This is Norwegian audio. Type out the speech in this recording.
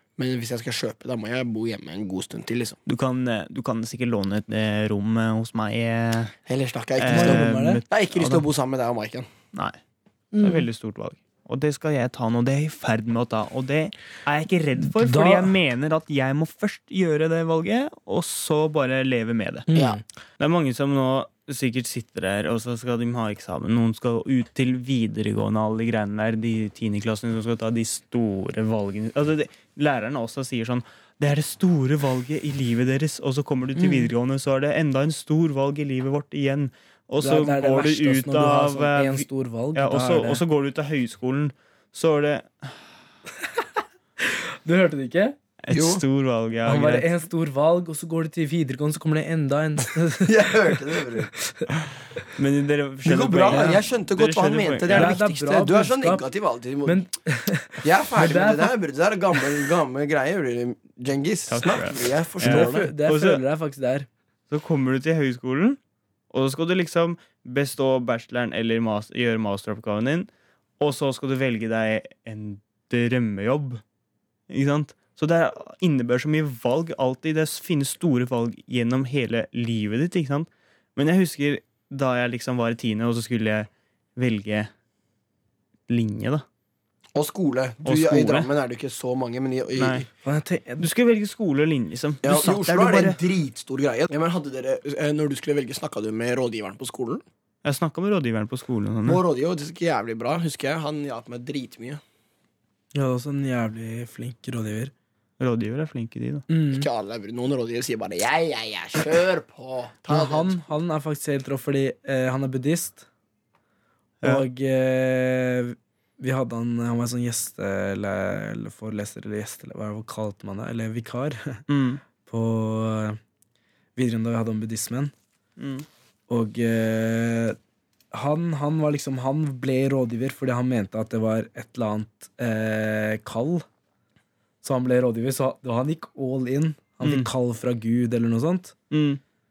Men hvis jeg skal kjøpe, da må jeg bo hjemme en god stund til, liksom. Du, kan, eh, du kan sikkert låne et eh, rom eh, hos meg. eh, Ellers snakker jeg ikke lyst til å bo Eh, eh, rommet er det? mitt- Jeg har ikke lyst til Adam. å bo sammen med deg og Maiken. Nei. Det Mm. er et veldig stort valg. Og det skal jeg ta nå. Det er jeg i ferd med å ta. Og det er jeg ikke redd for, Da- fordi jeg mener at jeg må først gjøre det valget, og så bare leve med Mm. det. Ja. Det er mange som nå sikkert sitter der, og så skal de ha eksamen. Noen skal ut til videregående, alle de greiene der. De tiendeklassene som skal ta de store valgene. Altså, det, lærerne også sier sånn Det er det store valget i livet deres. Og så kommer du til Mm. videregående, så er det enda en stor valg i livet vårt igjen. Og så Det er det går verste, ass, du når ut har av sånn eh, en stor valg. ja, da og så, er det- og så går du ut av høyskolen, så er det Du hørte det ikke? et Jo. stor valg. Ja, Han bare greit. en stor valg, og så går det til videregående, så kommer det enda en. Jeg hørte det, bror. Men dere Det skjønner går bra. poenget. Jeg skjønte Dere godt hva han skjønner mente. poenget. Det er det Ja, det er viktigste. bra Du er så budskap. negativ alltid. imot- Men Jeg er ferdig Men det med det er der. bror. Det der er gammel, gammel greie. bror. Djengis. Takk Snakk. for det. bror. Jeg det, forstår det. fø- det jeg Og så- føler jeg faktisk der. Så kommer du til høyskolen, og så skal du liksom bestå bacheloren eller mas gjøre masteroppgaven din, og så skal du velge deg en drømmejobb. Ikke sant? Så det er- innebærer så mye valg alltid. Det finnes store valg gjennom hele livet ditt. ikke sant? Men jeg husker da jeg liksom var i tiende, og så skulle jeg velge linje, da. Og skole. Du, Og I skole. Drammen er det ikke så mange, men i, i, Nei. Faen, jeg tenk- Du skulle velge skole og linje, liksom. ja, du i satt Oslo der, du er det bare en dritstor greie. Ja, men hadde dere, eh, når du skulle velge, snakka du med rådgiveren på skolen? Jeg snakka med rådgiveren på skolen. og sånn, Og rådgiver det gikk jævlig bra, husker jeg. Han hjalp meg dritmye. Mm. Jeg hadde også en jævlig flink rådgiver. ja. Rådgiver er flink i de, da. Mm. Ikke alle, bror. Noen rådgivere sier bare 'ja, ja, ja, kjør på'. Ta Men det. han, han er faktisk helt rå fordi eh, han er buddhist. Ja. Og eh, vi hadde han Han var en sånn gjesteforeleser eller gjeste... eller Hva kalte man det? Eller vikar Mm. på eh, videregående. Vi hadde om buddhismen. Mm. Og eh, han, han var liksom Han ble rådgiver fordi han mente at det var et eller annet eh, kall. Så han ble rådgiver. Så han- han gikk all in. Han fikk Mm. kall fra Gud eller noe sånt. Mm.